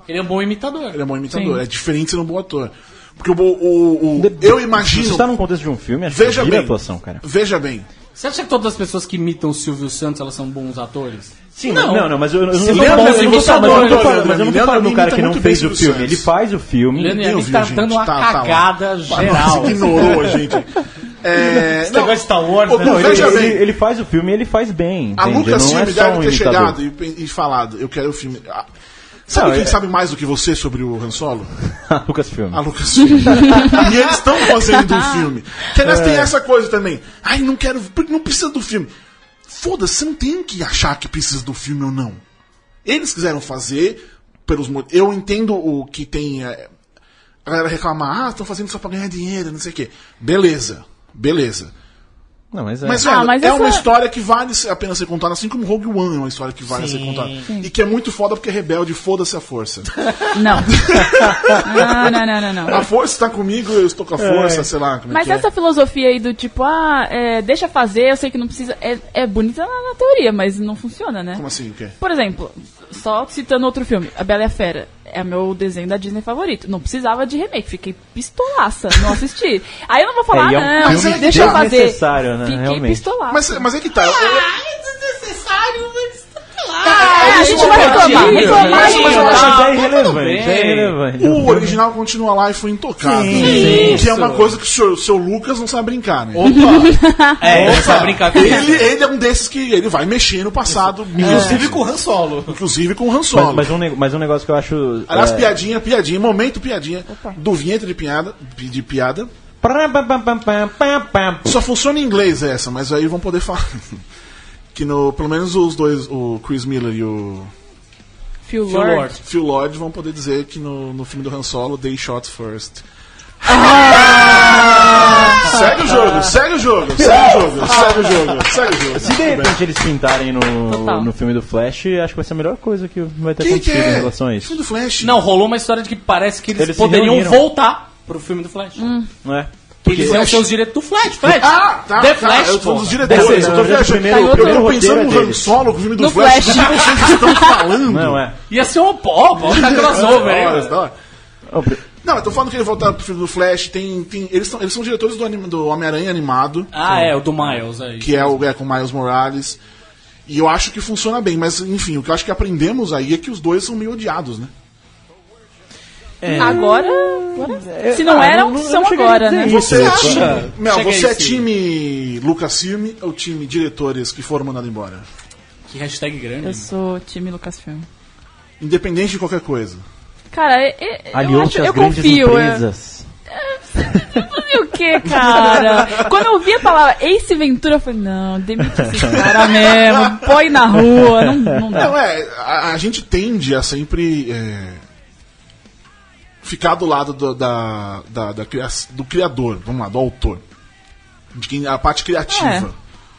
Ele é um bom imitador. Ele é um bom imitador. Sim. É diferente de ser um bom ator. Porque o, o, o- eu imagino. Se você tá num contexto de um filme, acho Veja que bem. atuação, cara. Veja bem. Você acha que todas as pessoas que imitam o Silvio Santos, elas são bons atores? Sim, não, não, não mas eu, eu não Sim, tô bons falando, eu não tô imitadores, falando- mas eu não tô olha, falando, mas eu não tô Leandro falando do cara que não fez o filme. Santos. Ele faz o filme. Leandro nem Yamin ouviu, tá gente. dando uma Tá, tá cagada geral. Nossa, ignorou a gente. É, Esse negócio de Star Wars, né? Não, ele, ele, ele faz o filme e ele faz bem. A entende? Lucas não é Filme só deve um ter imitador. chegado e, e falado, eu quero o filme. Sabe Não, quem é- sabe mais do que você sobre o Han Solo? A Lucas Filme. A Lucas Filme. e eles estão fazendo um filme. Que aliás tem essa coisa também. Ai, não quero. porque Não precisa do filme. Foda-se, você não tem que achar que precisa do filme ou não. Eles quiseram fazer pelos Eu entendo o que tem. é, a galera reclamar, ah, estão fazendo só pra ganhar dinheiro, não sei o quê. Beleza, beleza. Não, mas é. Mas, Ah, mas é essa- uma história que vale a pena ser contada, assim como Rogue One é uma história que vale ser contada. E que é muito foda porque é rebelde, foda-se a força. não. não, não, não, não, não. A força tá comigo, eu estou com a força, sei lá. Como é Mas é. essa filosofia aí do tipo, ah, é, deixa fazer, eu sei que não precisa. É, é bonita na, na teoria, mas não funciona, né? Como assim, o quê? Por exemplo, só citando outro filme, A Bela e a Fera. É meu desenho da Disney favorito. Não precisava de remake, fiquei pistolaça, não assisti. Aí eu não vou falar, É, é um não, deixa eu fazer. desnecessário, né, Fiquei realmente. pistolaça. Mas, mas é que tá. eu- Ah, a gente vai reclamar, reclamar mas acho Mas Tá, é irrelevante, é. O original continua lá e foi intocado. Sim, que é uma coisa que o seu, seu Lucas não sabe brincar, né? É, ele sabe brincar com. Ele, ele é um desses que ele vai mexer no passado. Inclusive com o Han Solo. Inclusive com o Han Solo. Mas, mas, um, mas um negócio que eu acho. Aliás, é, piadinha, piadinha, momento piadinha. Do vinheta de piada, de piada. Só funciona em inglês essa, mas aí vão poder falar. Que no, pelo menos os dois, o Chris Miller e o Phil Phil Lord. Lord. Phil Lord vão poder dizer que no, no filme do Han Solo, they shot first. segue o jogo, segue o jogo, segue o jogo, segue o jogo, segue o jogo. Se de repente eles pintarem no, Total. no filme do Flash, acho que vai ser a melhor coisa que vai ter que acontecido em é? relação a isso. Filme do Flash. Não, rolou uma história de que parece que eles, Eles poderiam voltar pro filme do Flash. Não é? Porque eles ter os direitos do Flash, Flash. Ah, tá, The tá, Flash, eu tô dos diretores, eu tô viajando. Primeiro- eu primeiro tô roteiro pensando é no Han. Solo, o filme do Flash, Flash. o que vocês estão falando? Não é? Ia ser uma pó, pô, tá crossover, hein? Não, eu tô falando que ele voltar pro filme do Flash, tem, tem, eles, são, eles são diretores do, anima- do Homem-Aranha animado, Ah, é, o do Miles aí. que é o é com Miles Morales. E eu acho que funciona bem, mas enfim, o que eu acho que aprendemos aí é que os dois são meio odiados, né? Agora, agora- se não ah, eram, não- são agora, né? Você é time, Mel, Chega você aí, é sim. time Lucasfilm ou time diretores que foram mandados embora? Que hashtag grande. Eu sou time Lucasfilm. Independente de qualquer coisa. Cara, é- é- eu, Aliou-se acho, eu grandes confio. é- empresas. Fazer o que, cara? Quando eu vi a palavra Ace Ventura, eu falei, não, demite esse cara mesmo, põe na rua, não, não dá. Não, é, a, a gente tende a sempre é, ficar do lado do, da, da, da do criador, vamos lá, do autor. De quem, a parte criativa.